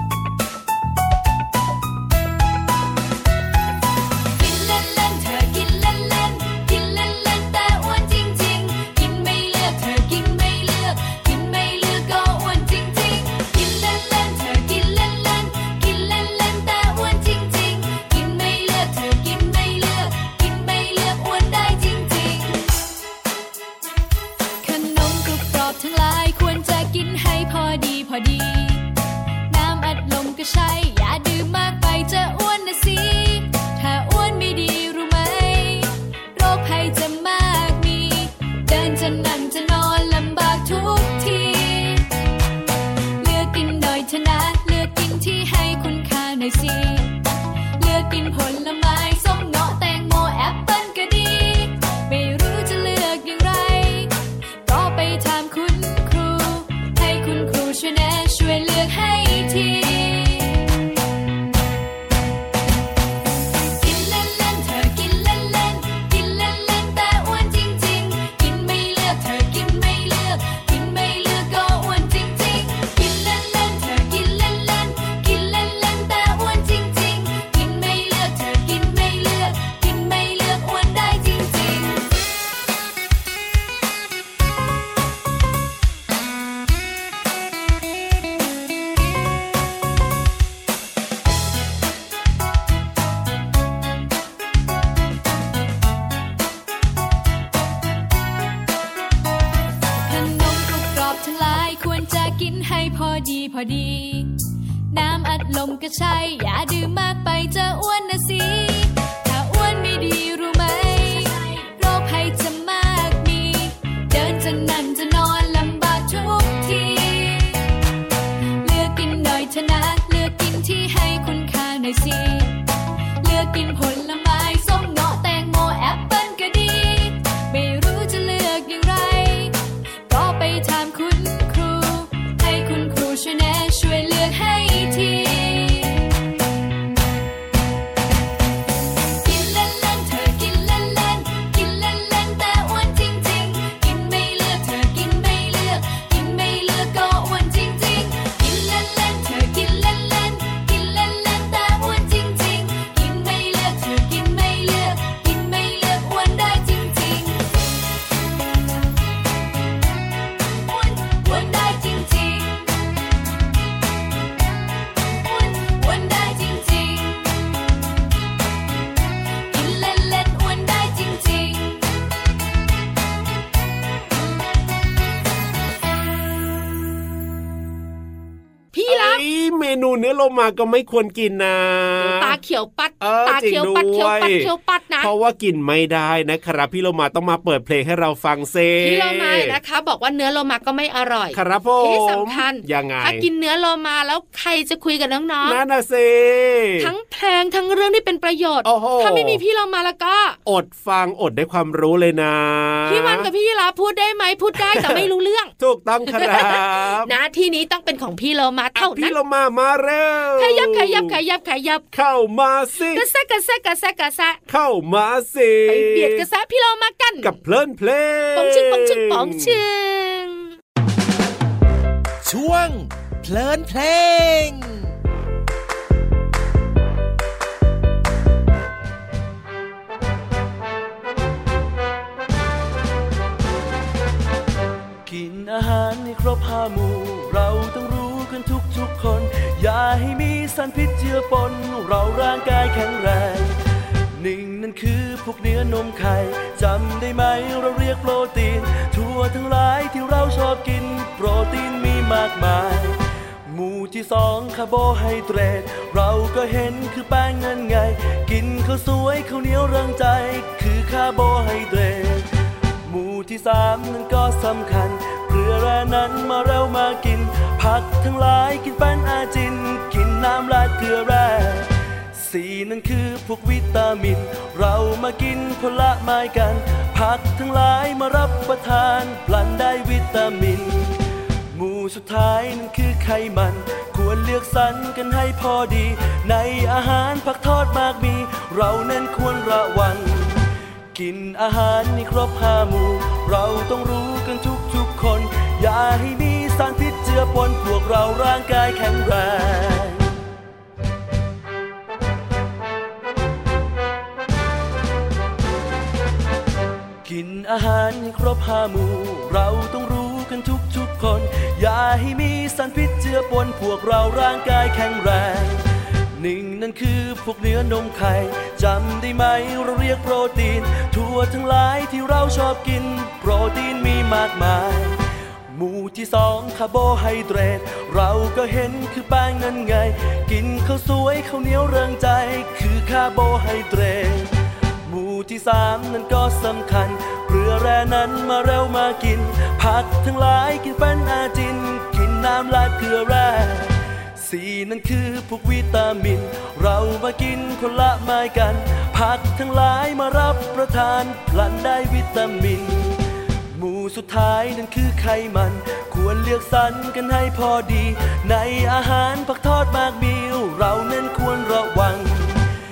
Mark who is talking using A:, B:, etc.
A: กินเล่นเล่นเธอกินเล่นเล่นกินเล่นเล่นแต่อ้วนจริงจริงกินไม่เลือกเธอกินไม่เลือก กินไม่เลือกก็อ้วนจริงจริงกินเล่นเล่นเธอกินเล่นเล่นกินเล่นเล่นแต่อ้วนจริงจริงกินไม่เลือกเธอกินไม่เลือก กินไม่เลือกอ้วนได้จริงจริง ขนมกรุบกรอบทั้งหลายควรจะกินให้พอดีพอดี น้ำอัดลมก็ใช่ อย่าดื่มมากไปจะอ้วนนะสิ ถ้าอ้วนไม่ดีรู้ไหม โรคภัยจะมากมี เดินจะนั่งจะนอนลำบากทุกที เลือกกินหน่อยเถอะนะ เลือกกินที่ให้คุณค่าหน่อยสิ เลือกกินผลไม้ส้มเงาะแตงโมแอปเปิ้ลก็ดี ไม่รู้จะเลือกอย่างไร ก็ไปถามคุณครู ให้คุณครูช่วยแนะช่วยเลือกให้ที กินเล่นเล่นเธอกินเล่นเล่นกินเล่นเล่นแต่อ้วนจริงจริงกินไม่เลือกเธอกินไม่เลือก กินไม่เลือกก็อ้วนจริงจริงกินเล่นเล่นเธอกินเล่นเล่นกินเล่นเล่นแต่อ้วนจริงจริงกินไม่เลือกเธอกินไม่เลือก กินไม่เลือกอ้วนได้จริงจริง ขนมกรุบกรอบทั้งหลายควรจะกินให้พอดีพอดี น้ำอัดลมก็ใช่ อย่าดื่มมากไปจะอ้วนนะสิ ถ้าอ้วนไม่ดีรู้ไหม โรคภัยจะมากมี เดินจะนั่งจะนอนลำบากทุกที เลือกกินหน่อยเถอะนะ เลือกกินที่ให้คุณค่าหน่อยสิ เลือกกินผลไม้ส้มเงาะแตงโมแอปเปิ้ลก็ดี ไม่รู้จะเลือกอย่างไร ก็ไปถามคุณครู ให้คุณครูช่วยแนะช่วยเลือกให้ที กินเล่นเล่นเธอกินเล่นเล่นกินเล่นเล่นแต่อ้วนจริงจริงกินไม่เลือกเธอกินไม่เลือก กินไม่เลือกก็อ้วนจริงจริงกินเล่นเล่นเธอกินเล่นเล่นกินเล่นเล่นแต่อ้วนจริงจริงกินไม่เลือกเธอ
B: เมนูเนื้อโลมาก็ไม่ควรกินนะ
C: ตาเขียวปัด
B: เออ
C: ตาเขียวปัด
B: จริ
C: เขี
B: ง
C: ยว
B: ด้วย
C: ปัดเขียวปัดนะ
B: เพราะว่ากินไม่ได้นะครับ พี่โลมาต้องมาเปิดเพลงให้เราฟังเซ
C: พี่โลมานะคะ บอกว่าเนื้อโลมาก็ไม่อร่อย
B: ครับผม
C: ที่สำคัญ
B: ยังไง
C: ถ้ากินเนื้อโลมาแล้วใครจะคุยกับน้อง
B: นั่นนะเซ
C: ๆทั้งเพลงทั้งเรื่องที่เป็นประโยชน์
B: โอ้โห
C: ถ้าไม่มีพี่โลมาแล้วก็
B: อดฟังอดได้ความรู้เลยนะ
C: พี่วันกับพี่ยีราฟพูดได้ไหมพูด ได้แต่ไม่รู้เรื่อง
B: ถูกต้องครับ
C: หนะที่นี้ต้องเป็นของพี่โลมาเท่า
B: พี่
C: นั้น
B: โลมามาเร็ว
C: ขยับขยับขยับขยับ
B: เข้ามาสิ
C: กระแซะกระแซะกระแซะกระแซะ
B: เข้ามาสิ
C: ไปเบียดกระแซะพี่โลมากัน
B: กับเพลินเพลง
C: ปองชึงปองชึงปองชึง
D: ช่วงเพลินเพลง
E: กินอาหารให้ครบห้าหมู่ เราต้องรู้กันทุกทุกๆคน อย่าให้มีสารพิษเจือปน เราร่างกายแข็งแรง หนึ่งนั่นคือพวกเนื้อนมไข่จำได้ไหมเราเรียกโปรตีน ทั่วทั้งหลายที่เราชอบกิน โปรตีนมีมากมาย หมู่ที่สองคาร์โบไฮเดรตเราก็เห็นคือแป้งนั่นไง กินข้าวสวยข้าวเหนียวเรังใจ คือคาร์โบไฮเดรต หมู่ที่สามนั้นก็สำคัญเกลือแร่นั้นมาเร็วมากิน ผักทั้งหลายกินเป็นอาจิน กินน้ำราดเกลือแร่สี่นั่นคือพวกวิตามิน เรามากินผลไม้กัน ผักทั้งหลายมารับประทานปลันได้วิตามิน หมู่สุดท้ายนั่นคือไขมัน ควรเลือกสรรกันให้พอดี ในอาหารผักทอดมากมี เรานั้นควรระวัง กินอาหารให้ครบห้าหมู่ เราต้องรู้กันทุกทุกๆคน อย่าให้มีสารพิษเจือปนพวกเราร่างกายแข็งแรง กินอาหารให้ครบห้าหมู่ เราต้องรู้กันทุกทุกๆคน อย่าให้มีสารพิษเจือปนพวกเราร่างกายแข็งแรง หนึ่งนั่นคือพวกเนื้อนมไข่จำได้ไหมเราเรียกโปรตีน ทั่วทั้งหลายที่เราชอบกิน โปรตีนมีมากมาย หมู่ที่สองคาร์โบไฮเดรตเราก็เห็นคือแป้งนั่นไง กินข้าวสวยข้าวเหนียวเริงใจ คือคาร์โบไฮเดรต หมู่ที่สามนั้นก็สำคัญเกลือแร่นั้นมาเร็วมากิน ผักทั้งหลายกินเป็นอาจิน กินน้ำลาดเกลือแร่สี่นั่นคือพวกวิตามิน เรามากินผลไม้กัน ผักทั้งหลายมารับประทานพลันได้วิตามิน หมู่สุดท้ายนั่นคือไขมัน ควรเลือกสรรกันให้พอดี ในอาหารผักทอดมากมีเราเน้นควรระวัง